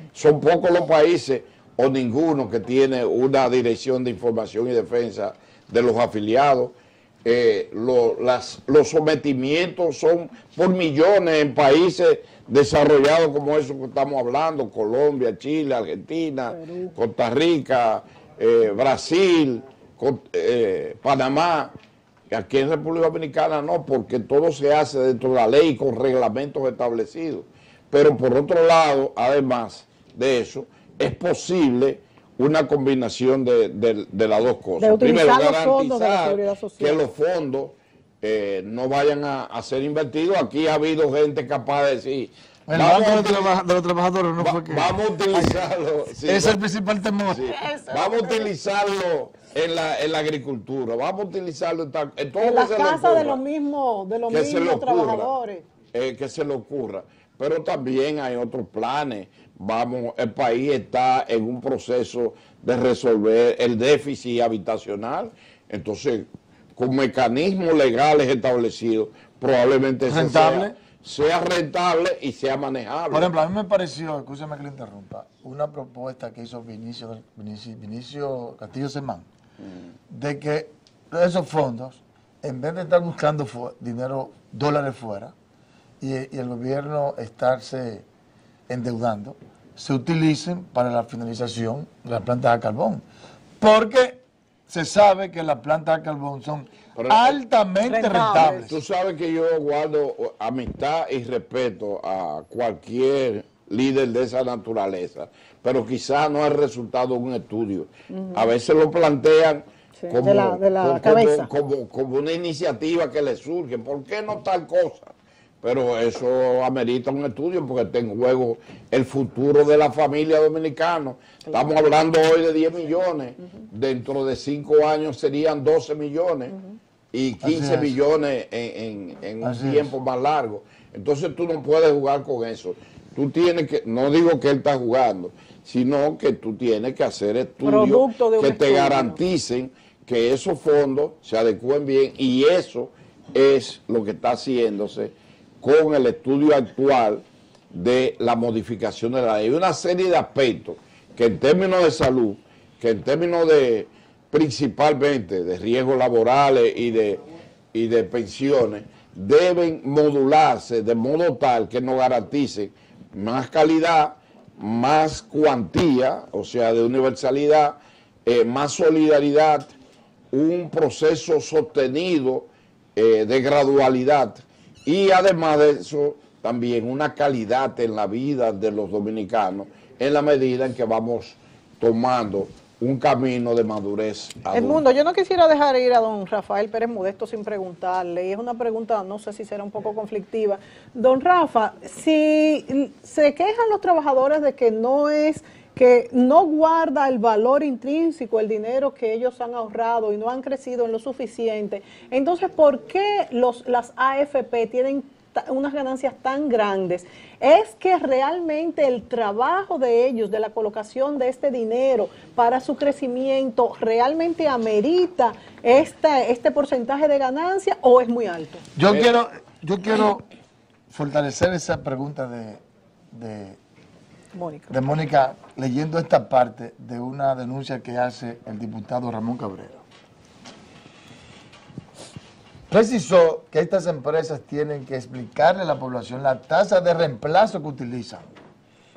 Son pocos los países o ninguno que tiene una dirección de información y defensa de los afiliados. Eh, lo- las- los sometimientos son por millones en países desarrollados como esos que estamos hablando, Colombia, Chile, Argentina, Costa Rica, eh, Brasil, Co- eh, Panamá. Aquí en República Dominicana no, porque todo se hace dentro de la ley con reglamentos establecidos. Pero por otro lado, además de eso, es posible una combinación de, de- de las dos cosas. Primero, garantizar que los fondos eh, no vayan a, a ser invertidos. Aquí ha habido gente capaz de decir, El vamos, de, los trabajadores no va- fue que... vamos a utilizarlo. sí, Ese es va- el principal temor. Sí. Vamos a utilizarlo en la, en la agricultura, vamos a utilizarlo en, tal- en todo En las casas de los mismos, de los mismos trabajadores. eh, que se le ocurra. Pero también hay otros planes. Vamos, el país está en un proceso de resolver el déficit habitacional. Entonces, con mecanismos legales establecidos, probablemente Rentable. Sea, sea rentable y sea manejable. Por ejemplo, a mí me pareció, escúchame que le interrumpa, una propuesta que hizo Vinicio, Vinicio, Vinicio Castillo Semán, de que esos fondos, en vez de estar buscando dinero, dólares fuera, y, y el gobierno estarse endeudando, se utilicen para la finalización de las plantas de carbón. Porque se sabe que las plantas de carbón son Pero- altamente Rentables. rentables. Tú sabes que yo guardo amistad y respeto a cualquier líder de esa naturaleza, pero quizás no es resultado de un estudio. A veces lo plantean Sí, como, de la- de la como- cabeza. como- como una iniciativa que le surge. ¿Por qué no tal cosa? Pero eso amerita un estudio porque está en juego el futuro de la familia dominicana. Estamos hablando hoy de 10 millones, dentro de 5 años serían 12 millones y 15 es. millones en, en- en un Así es. tiempo más largo. Entonces tú no puedes jugar con eso. Tú tienes que, no digo que él está jugando, sino que tú tienes que hacer estudios que te estudio. garanticen que esos fondos se adecúen bien y eso es lo que está haciéndose con el estudio actual de la modificación de la ley. Hay una serie de aspectos que en términos de salud, que en términos de principalmente de riesgos laborales y de, y de pensiones, deben modularse de modo tal que nos garanticen más calidad, más cuantía, o sea, de universalidad, eh, más solidaridad, un proceso sostenido eh, de gradualidad y además de eso también una calidad en la vida de los dominicanos en la medida en que vamos tomando un camino de madurez. El adulta. mundo, yo no quisiera dejar ir a don Rafael Pérez Modesto sin preguntarle, y es una pregunta, no sé si será un poco conflictiva. Don Rafa, si se quejan los trabajadores de que no es, que no guarda el valor intrínseco, el dinero que ellos han ahorrado y no han crecido en lo suficiente, entonces, ¿por qué los, las AFP tienen unas ganancias tan grandes, es que realmente el trabajo de ellos, de la colocación de este dinero para su crecimiento, realmente amerita este, este porcentaje de ganancia o es muy alto. Yo quiero, yo quiero fortalecer esa pregunta de, de, Mónica. de Mónica leyendo esta parte de una denuncia que hace el diputado Ramón Cabrera. precisó que estas empresas tienen que explicarle a la población la tasa de reemplazo que utilizan,